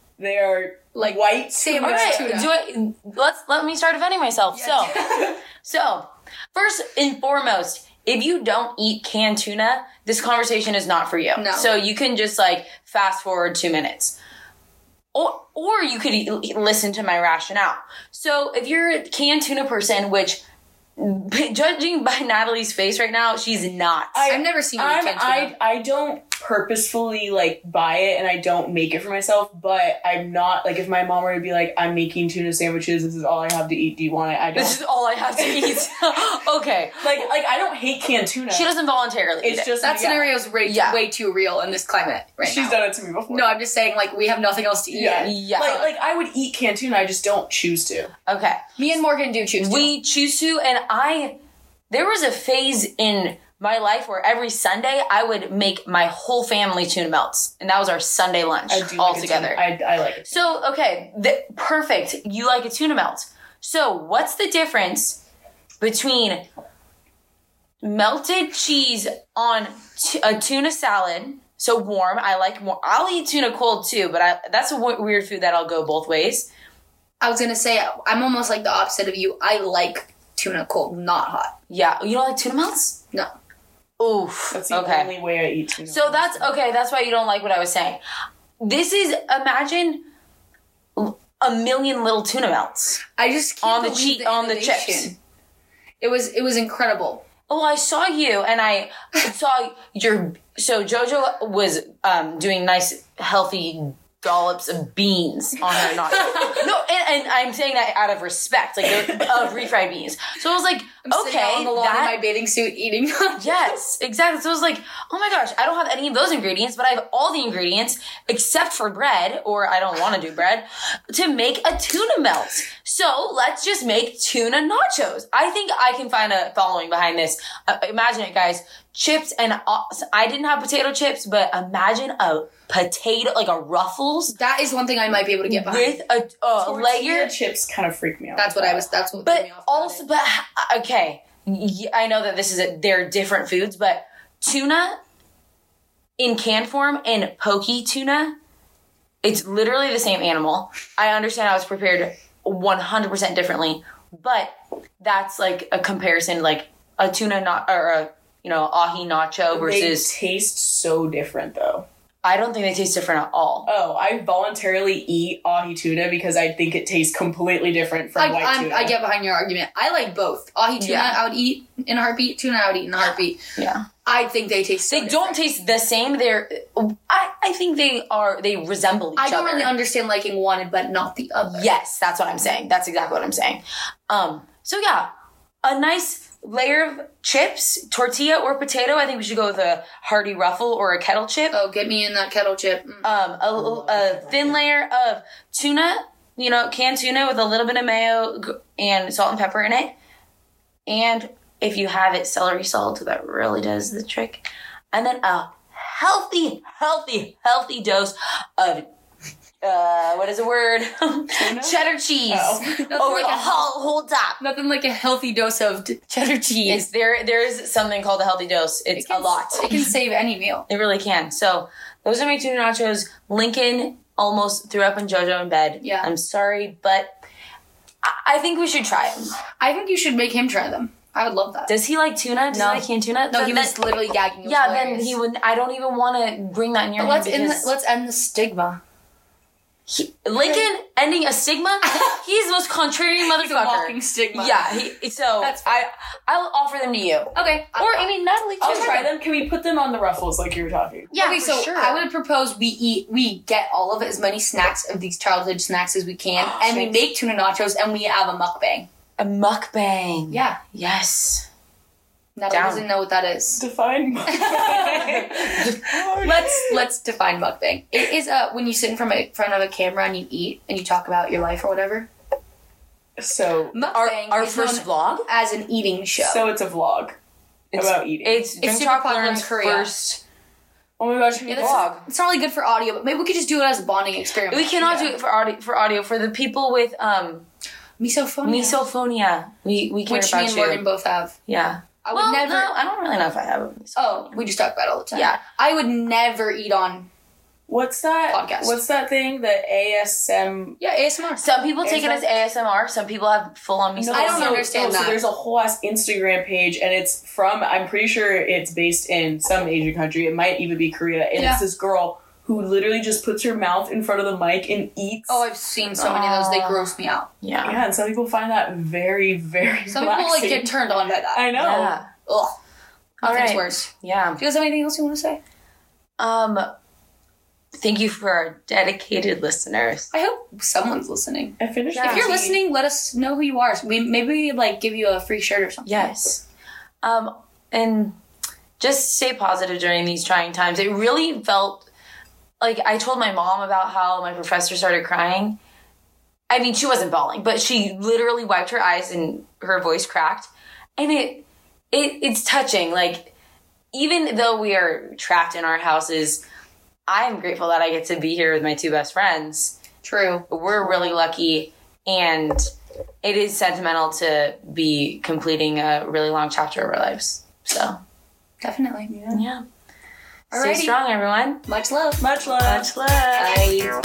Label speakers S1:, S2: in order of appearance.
S1: they are
S2: Like,
S1: like white
S3: All
S2: sandwich.
S3: right,
S2: tuna.
S3: do I, let's let me start offending myself. So, so first and foremost, if you don't eat canned tuna, this conversation is not for you.
S2: No.
S3: So you can just like fast forward two minutes, or or you could e- listen to my rationale. So if you're a canned tuna person, which judging by Natalie's face right now, she's not.
S1: I-
S2: I've never seen you
S1: I'm,
S2: eat canned tuna.
S1: I I don't purposefully like buy it and I don't make it for myself, but I'm not like if my mom were to be like, I'm making tuna sandwiches, this is all I have to eat. Do you want it? I
S3: this
S1: don't
S3: is all I have to eat. okay,
S1: like like I don't hate canned tuna.
S3: she doesn't voluntarily. eat
S1: it's
S3: it.
S1: just
S2: That
S1: yeah.
S2: scenario is way,
S3: Yeah.
S2: way too real in this climate right now.
S1: She's done it to me before.
S2: No, I'm just saying, like, we have nothing else to eat.
S1: yeah.
S3: Yeah.
S1: Like like I would eat canned tuna, I just don't choose to.
S3: okay.
S2: Me and Morgan do choose to.
S3: we choose to and i there was a phase in my life where every sunday i would make my whole family tuna melts and that was our sunday lunch
S1: I do
S3: all
S1: like a
S3: together
S1: tuna- I I like it.
S3: so okay the, perfect you like a tuna melt so what's the difference between melted cheese on t- a tuna salad so warm i like more i'll eat tuna cold too but I, that's a w- weird food that i'll go both ways
S2: I was gonna say, I'm almost like the opposite of you. I like tuna cold, not hot.
S3: yeah you don't like tuna melts
S2: No.
S3: Oof.
S1: That's the
S3: okay.
S1: only way I eat tuna.
S3: So that's okay. That's why you don't like what I was saying. This is imagine a million little tuna melts.
S2: I just can't
S3: On the
S2: believe
S3: cheat- on the
S2: innovation.
S3: chips.
S2: It was it was incredible.
S3: Oh, I saw you, and I saw your. So JoJo was um, doing nice, healthy dollops of beans on her noggin. no, and, and I'm saying that out of respect, like of refried beans. So I was like,
S2: I'm
S3: okay,
S2: sitting out on the lawn
S3: that
S2: in my bathing suit eating.
S3: Yes, exactly. So it was like, oh my gosh, I don't have any of those ingredients, but I have all the ingredients except for bread, or I don't want to do bread, to make a tuna melt. So let's just make tuna nachos. I think I can find a following behind this. Uh, imagine it, guys. Chips and au- I didn't have potato chips, but imagine a potato, like a Ruffles
S2: that is one thing I might be able to get behind.
S3: with a, a
S1: Tortilla
S3: layer.
S1: chips kind of freak me out.
S2: That's what I was. That's what. threw
S3: But
S2: me off about
S3: also,
S2: it.
S3: but uh, okay, Y- I know that this is a, they're different foods, but tuna in can form and pokey tuna, it's literally the same animal. I understand I was prepared one hundred percent differently, but that's like a comparison, like a tuna not or a you know ahi nacho
S1: They
S3: versus.
S1: taste so different though.
S3: I don't think they taste different at all.
S1: Oh, I voluntarily eat ahi tuna because I think it tastes completely different from
S2: I,
S1: white
S2: I'm,
S1: tuna.
S2: I get behind your argument. I like both. Ahi tuna,
S3: Yeah.
S2: I would eat in a heartbeat. Tuna, I would eat in a heartbeat.
S3: Yeah.
S2: I think they taste. So
S3: They don't
S2: different.
S3: taste the same. They're, I, I think they are. They resemble each
S2: I don't
S3: other.
S2: really understand liking one but not the other.
S3: Yes, that's what I'm saying. That's exactly what I'm saying. Um, so yeah, a nice layer of chips, tortilla or potato. I think we should go with a hearty ruffle or a kettle chip.
S2: Oh, get me in that kettle chip. Mm.
S3: Um, a, l- a thin layer of tuna, you know, canned tuna with a little bit of mayo g- and salt and pepper in it. And if you have it, celery salt, that really does the trick. And then a healthy, healthy, healthy dose of, uh, what is the word? Cheddar cheese over
S2: Oh. like
S3: the
S2: a-
S3: whole, whole top.
S2: Nothing like a healthy dose of d- cheddar cheese.
S3: It's there. There is something called a healthy dose. It's a lot.
S2: It can save any meal.
S3: It really can. So those are my tuna nachos. Lincoln almost threw up on JoJo in bed.
S2: Yeah.
S3: I'm sorry, but I, I think we should try them.
S2: I think you should make him try them. I would love that.
S3: Does he like tuna? Does
S2: No.
S3: he like canned tuna?
S2: no,
S3: Then
S2: he
S3: that-
S2: was literally gagging. It was
S3: yeah, then
S2: hilarious.
S3: he would. I don't even want to bring that near
S2: But
S3: him
S2: let's end. The,
S3: because
S2: let's end the stigma.
S3: he- Lincoln ending a sigma. he's the most contrarian motherfucker.
S2: stigma.
S3: yeah, he, so
S2: That's
S3: I I'll offer them to you, or
S2: Okay.
S3: I mean Natalie. too.
S1: I'll try them. Can we put them on the ruffles like you were talking?
S3: Yeah,
S2: okay,
S3: for
S2: so
S3: sure.
S2: I would propose we eat, we get all of as many snacks of these childhood snacks as we can,
S3: Oh,
S2: and we make tuna nachos, and we have a mukbang.
S3: a mukbang.
S2: Yeah,
S3: Yes.
S2: Natalie
S3: Down.
S2: doesn't know what that is.
S1: Define.
S2: Let's let's define mukbang. It is uh, when you sit in front of, in front of a camera and you eat and you talk about your life or whatever.
S1: so
S2: Mukbang
S3: Our our
S2: is
S3: first
S2: known
S3: vlog.
S2: as an eating show.
S1: so it's a vlog about eating.
S3: It's
S2: It's
S3: Jim
S2: super popular in
S3: Choplin's
S2: Korea.
S3: first.
S1: oh my gosh,
S2: Yeah,
S1: we
S2: this is-
S1: vlog.
S2: it's not really good for audio, but maybe we could just do it as a bonding experiment.
S3: We cannot
S1: Yeah.
S3: do it for audio. For audio, for the people with um
S2: misophonia,
S3: misophonia, we we care
S2: Oh, which me
S3: about
S2: and
S3: you.
S2: Morgan both have.
S3: yeah.
S2: I
S3: well,
S2: would never.
S3: no, I don't really know if I have. a misophonia.
S2: Oh, we just talk about it all the time.
S3: Yeah.
S2: I would never eat on.
S1: What's that?
S2: Podcast.
S1: What's that thing? The ASM.
S2: Yeah, ASMR.
S3: Some people take it
S1: Is
S3: as ASMR. Some people have full on misophonia.
S2: I don't
S1: so-
S2: understand
S1: no,
S2: that.
S1: Oh, So there's a whole ass Instagram page, and it's from. I'm pretty sure it's based in some Asian country. It might even be Korea. And
S2: Yeah.
S1: it's this girl who literally just puts her mouth in front of the mic and eats.
S2: Oh, I've seen so many of those. They
S3: Aw.
S2: gross me out.
S3: Yeah.
S1: yeah. And some people find that very, very.
S2: Some people like
S1: relaxing.
S2: get turned on by that.
S1: I know.
S3: Yeah.
S2: Ugh.
S3: All
S2: Nothing's
S3: right.
S2: worse.
S3: Yeah.
S2: Do you guys have anything else you want to say?
S3: Um. Thank you for our dedicated listeners.
S2: I hope someone's listening.
S1: I finished.
S3: Yeah.
S1: my
S2: If you're
S1: tea.
S2: listening, let us know who you are. We maybe like give you a free shirt or something.
S3: Yes. Um, and just stay positive during these trying times. It really felt like I told my mom about how my professor started crying. I mean, she wasn't bawling, but she literally wiped her eyes and her voice cracked. And it it it's touching. Like even though we are trapped in our houses, I am grateful that I get to be here with my two best friends
S2: True.
S3: we're really lucky and it is sentimental to be completing a really long chapter of our lives so
S2: Definitely. Yeah.
S3: yeah
S2: Alrighty.
S3: stay strong everyone
S2: Much love.
S1: Much love.
S3: much love
S2: Bye.